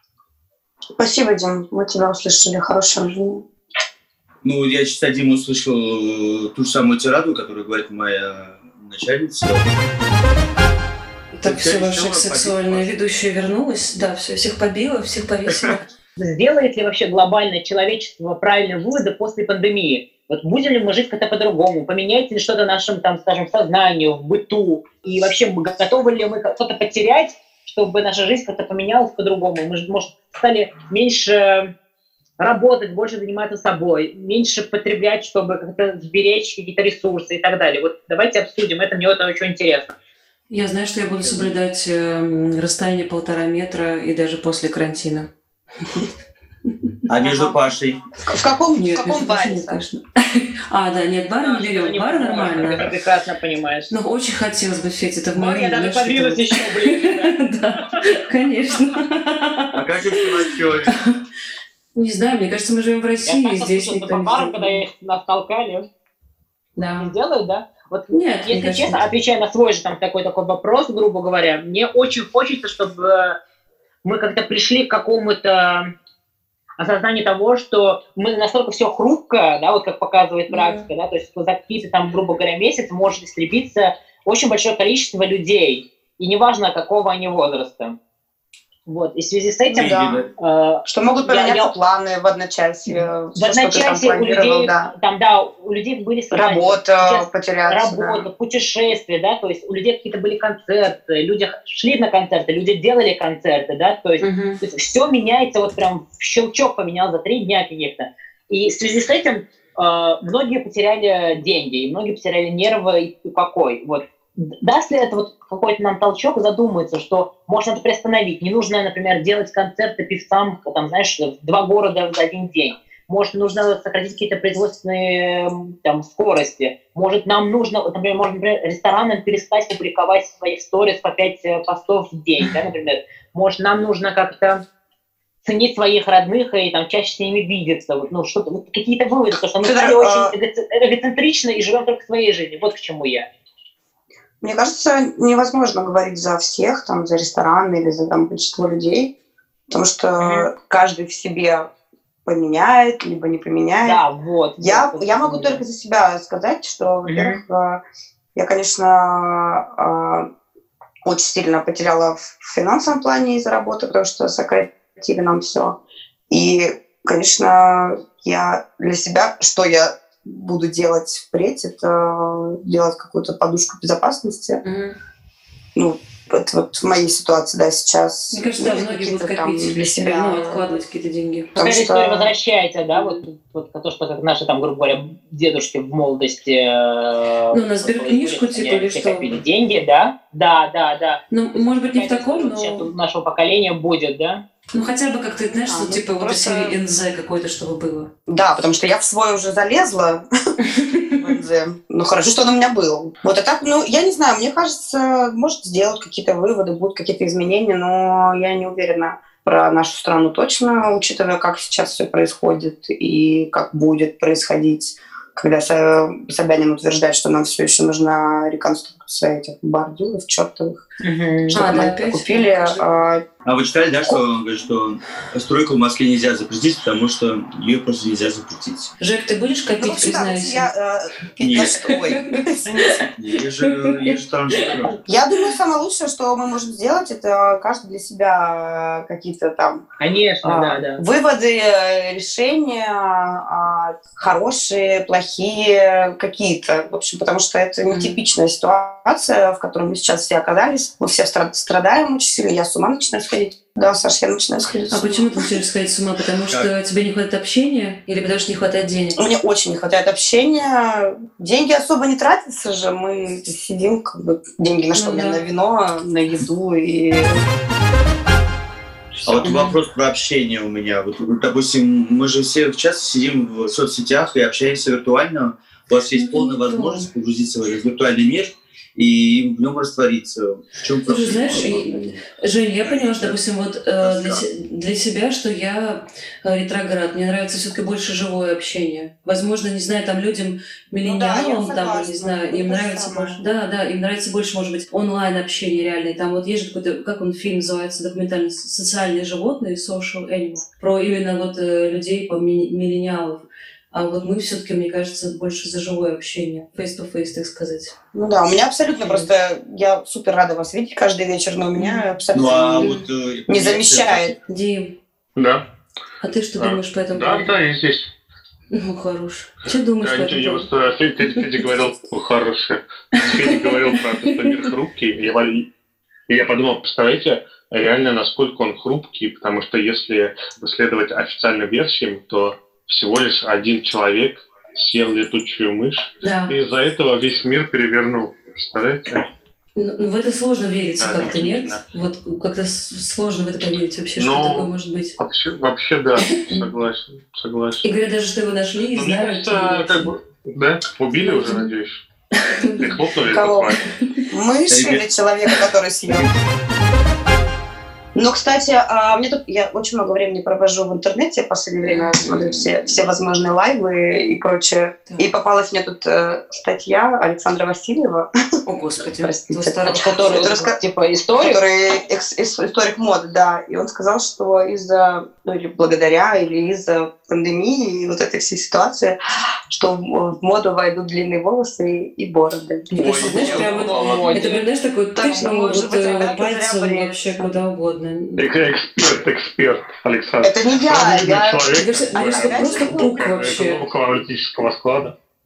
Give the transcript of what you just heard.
Спасибо, Дим. Мы тебя услышали. Хорошего мнения. Ну, я сейчас Дима услышал э, ту же самую тираду, которую говорит моя начальница. Так, все, ваша сексуальная ведущая вернулась. Да, все, всех побила, всех повесила. Сделает ли вообще глобальное человечество правильные выводы после пандемии? Вот будем ли мы жить как-то по-другому? Поменяется ли что-то нашим, там, скажем, сознанию, в быту? И вообще, готовы ли мы что-то потерять, чтобы наша жизнь как-то поменялась по-другому? Мы, может, стали меньше работать, больше заниматься собой, меньше потреблять, чтобы как-то сберечь какие-то ресурсы и так далее. Вот давайте обсудим, это мне это очень интересно. Я знаю, что я буду соблюдать э, расстояние полтора метра и даже после карантина. А между Пашей? В каком, нет, в каком баре? Нет, конечно. А, да, нет, бара не берем. Бар нормально. Ты прекрасно понимаешь. Ну, очень хотелось бы, Федя, это в моем... Я даже подвинулась еще, блин. Да, конечно. А как человек? Не знаю, мне кажется, мы живем в России, я здесь слышала, никто по парам, когда их нас толкали, да. не делают, да? Вот, Нет, если честно, честно, отвечая на свой же там такой такой вопрос, грубо говоря, мне очень хочется, чтобы мы как-то пришли к какому-то осознанию того, что мы настолько все хрупко, да, вот как показывает практика, mm-hmm. да, то есть за какие-то там, грубо говоря, месяц может истребиться очень большое количество людей, и неважно, какого они возраста. Вот, и в связи с этим... Да. Э, что могут поменяться я, планы в одночасье. В одночасье у людей, да. Там, да, у людей были... Работа потеряться. Работа, да. путешествия, да, то есть у людей какие-то были концерты, люди шли на концерты, люди делали концерты, да, то есть, угу. то есть все меняется, вот прям в щелчок поменял за три дня каких-то. И в связи с этим э, многие потеряли деньги, и многие потеряли нервы и покой. Вот даст ли это вот какой-то нам толчок задуматься, что можно это приостановить? Не нужно, например, делать концерты певцам, там, знаешь, в два города в один день. Может, нужно сократить какие-то производственные там, скорости. Может, нам нужно, например, может, например, ресторанам перестать публиковать свои сторис по 5 э, постов в день, да, например. Может, нам нужно как-то ценить своих родных и там чаще с ними видеться. Вот, ну, что-то, вот, какие-то выводы, потому что мы стали очень эгоцентричны и живем только своей жизнью. Вот к чему я. Мне кажется, невозможно говорить за всех, там, за рестораны или за там, большинство людей, потому что mm-hmm. каждый в себе поменяет, либо не поменяет. Да, вот. Я, вот, я могу только за себя сказать, что, во-первых, mm-hmm. я, конечно, э, очень сильно потеряла в финансовом плане из-за работы, потому что сократили нам все. И, конечно, я для себя, что я буду делать впредь, это делать какую-то подушку безопасности. Mm-hmm. Ну, это вот в моей ситуации, да, сейчас. Мне кажется, да, многие будут копить для себя, ну, откладывать какие-то деньги. Какая что... история возвращается, да, вот, вот то, что как наши там, грубо говоря, дедушки в молодости... Э, ну, на сберкнижку, типа, или что? Копили деньги, да, да, да, да. Ну, может быть, не в таком, но... Нашего поколения будет, да? Ну, хотя бы как-то, знаешь, А, что ну, типа вот просто- если НЗ какой-то, чтобы было. Да, потому что я в свой уже залезла. Ну, хорошо, что он у меня был. Вот, а так, ну, я не знаю, мне кажется, может сделать какие-то выводы, будут какие-то изменения, но я не уверена про нашу страну точно, учитывая, как сейчас все происходит и как будет происходить, когда Собянин утверждает, что нам все еще нужна реконструкция этих бордюров чертовых, чтобы А, мы да, купили. А, А вы читали, да, что он говорит, что стройку в Москве нельзя запретить, потому что ее просто нельзя запретить. Жек, ты будешь Ну, копить, вот признайся? я, э, Нет. я же. Я думаю, самое лучшее, что мы можем сделать, это каждый для себя э, какие-то там Конечно, а, да, да. выводы, э, решения, а, хорошие, плохие какие-то. В общем, потому что это нетипичная ситуация, в которой мы сейчас все оказались. Мы все стра- страдаем очень сильно. Я с ума начинаю сходить. Да, Саш, я начинаю сходить с А ума. почему ты начинаешь сходить с ума? Потому что тебе не хватает общения или потому что не хватает денег? Мне очень не хватает общения. Деньги особо не тратятся же. Мы сидим, как бы, деньги на что? Ну да. на вино, на еду и... А вот вопрос про общение у меня. Вот, допустим, мы же все часто сидим в соцсетях и общаемся виртуально. У вас есть Ну, полная возможность погрузиться в этот виртуальный мир и в нем раствориться. В чем Слушай, знаешь, и- Жень, я поняла, что, допустим, вот э, для, для себя, что я э, ретроград, мне нравится все-таки больше живое общение. Возможно, не знаю, там людям, миллениалам, Ну я там, не знаю, им Это нравится самое. больше, да, да, им нравится больше, может быть, онлайн общение реальное. Там вот есть же какой-то, как он фильм называется, документальный «С- «Социальные животные», social animal, про именно вот э, людей, по ми- миллениалов. А вот мы все-таки, мне кажется, больше за живое общение, face-to-face, так сказать. Ну да, у меня абсолютно просто... Я супер рада вас видеть каждый вечер, но у меня Ну, абсолютно а не- вот, э, не замещает. Дим, Да, а ты что Да. думаешь по этому да, поводу? да, я здесь. Ну, хорош. Что думаешь Да, по ничего, этому я просто Федя, Федя говорил, «О, хороший. Федя говорил про то, что мир хрупкий. Я, и я подумал, представляете, реально, насколько он хрупкий, потому что если следовать официальным версиям, то всего лишь один человек съел летучую мышь, Да. и из-за этого весь мир перевернул. Представляете? Ну, ну, в это сложно верить Да, как-то, нет? да. Вот как-то сложно в это поверить вообще, Ну, что такое может быть. Вообще, вообще да, согласен, согласен. И говорят даже, что его нашли и мне знают. кажется, как бы, да, убили уже, надеюсь. И хлопнули Кого? Мышь или человека, который съел? Ну, кстати, а, мне тут я очень много времени провожу в интернете в последнее время, смотрю все, все возможные лайвы и прочее. Так. И попалась мне тут э, статья Александра Васильева, О, Господи. Простите. Который, раска- типа, историю. который историк моды, да. И он сказал, что из-за, ну или благодаря, или из-за пандемии и вот этой всей ситуации, что в моду войдут длинные волосы и, и бороды. Мне кажется, знаешь, прям вот Это, прям, знаешь, такой может вот, быть, э, пальцем вообще куда угодно. Эксперт, эксперт, Александр. Это не я, я... человек. Мне кажется, Опять просто пук Это вообще. около аналитического склада.